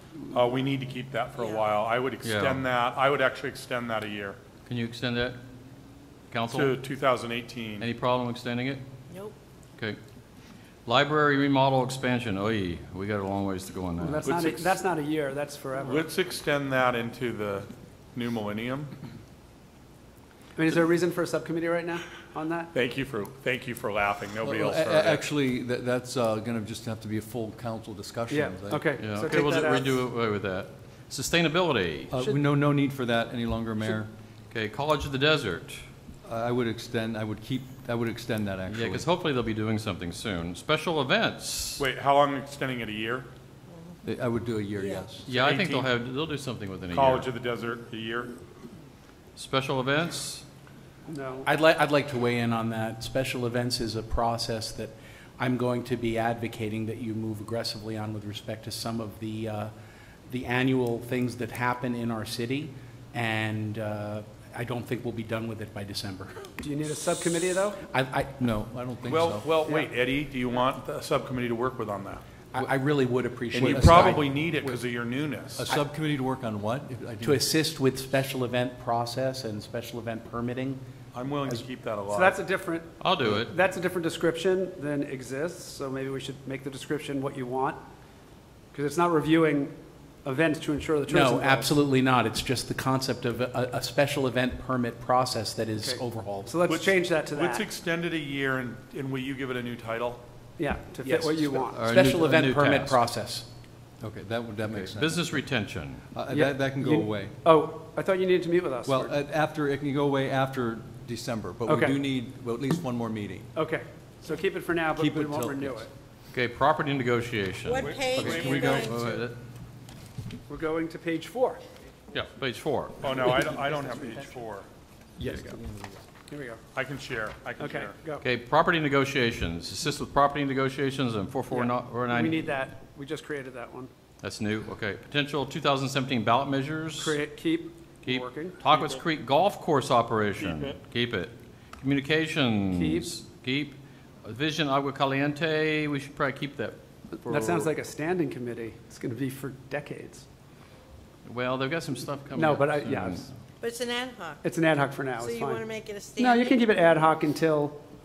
Uh, we need to keep that for a Yeah. while. I would extend that, I would actually extend that a year can you extend that? to Council, 2018. any problem extending it? Nope. Okay. Library remodel expansion, oy, we got a long ways to go on that. That's not, a- Let's ex- that's not a year, that's forever. Let's extend that into the new millennium. I mean, is there a reason for a subcommittee right now on that? Thank you for, thank you for laughing. Nobody Well, uh, else a- a- heard it. Actually, that, that's uh, gonna just have to be a full council discussion. Yeah, I think. okay. Yeah, so okay, take we'll that just out. redo away with that. Sustainability, Uh, no, no need for that any longer, Mayor. okay, College of the Desert. I I would extend, I would keep, I would extend that, Yeah, actually. because hopefully they'll be doing something soon. Special events. Wait, how long extending it? A year? I- I would do a year, Yeah. yes. Yeah, I think they'll 18. have, they'll do something within a College year. of the Desert, a year? Special events, No. I'd like, I'd like to weigh in on that. Special events is a process that I'm going to be advocating that you move aggressively on with respect to some of the, uh, the annual things that happen in our city, and uh, I don't think we'll be done with it by December. Do you need a subcommittee, though? I, I, No, I don't think Well, so. well, wait, Eddie, do you want the subcommittee to work with on that? I I really would appreciate. And you a- probably need it because of your newness. A subcommittee to work on what? If I To didn't- assist with special event process and special event permitting. I'm willing to keep that alive. So that's a different, I'll do it. that's a different description than exists, so maybe we should make the description what you want, because it's not reviewing events to ensure the tourism. No, goals. absolutely not. It's just the concept of a, a a special event permit process that is overhauled. So let's change that to Let's that, extend it a year, and, and will you give it a new title? yeah, to fit Yes. what you want. Or a new- Special a event new permit task. process. Okay, that would, that makes sense. business retention. Uh, Yeah, That, that can go you- away. Oh, I thought you needed to meet with us. Well, or- uh, after, it can go away after December, but we Okay. do need well, at least one more meeting. Okay, so keep it for now, but uh, keep we it won't till- renew yes. it. Okay, property negotiation. What page Okay, are can you we go- going wait, to? wait, that- We're going to page four. Yeah, page four. Oh, no, I don't, I don't have page four. Yes. Here we go. I can share, I can Okay, share. go. Okay, property negotiations, assist with property negotiations and four four nine. We need that, we just created that one. That's new, okay. Potential 2017 ballot measures. Create, keep, Keep. working. Tockwitz Creek Golf Course operation. Keep it. Communications. Keep. Vision Agua Caliente, we should probably keep that. That sounds for- like a standing committee, it's going to be for decades. Well, they've got some stuff coming No, up but I, soon. yeah, it's- But it's an ad hoc. it's an ad hoc for now, So it's you want to fine. make it a standing? No, you can keep it ad hoc until,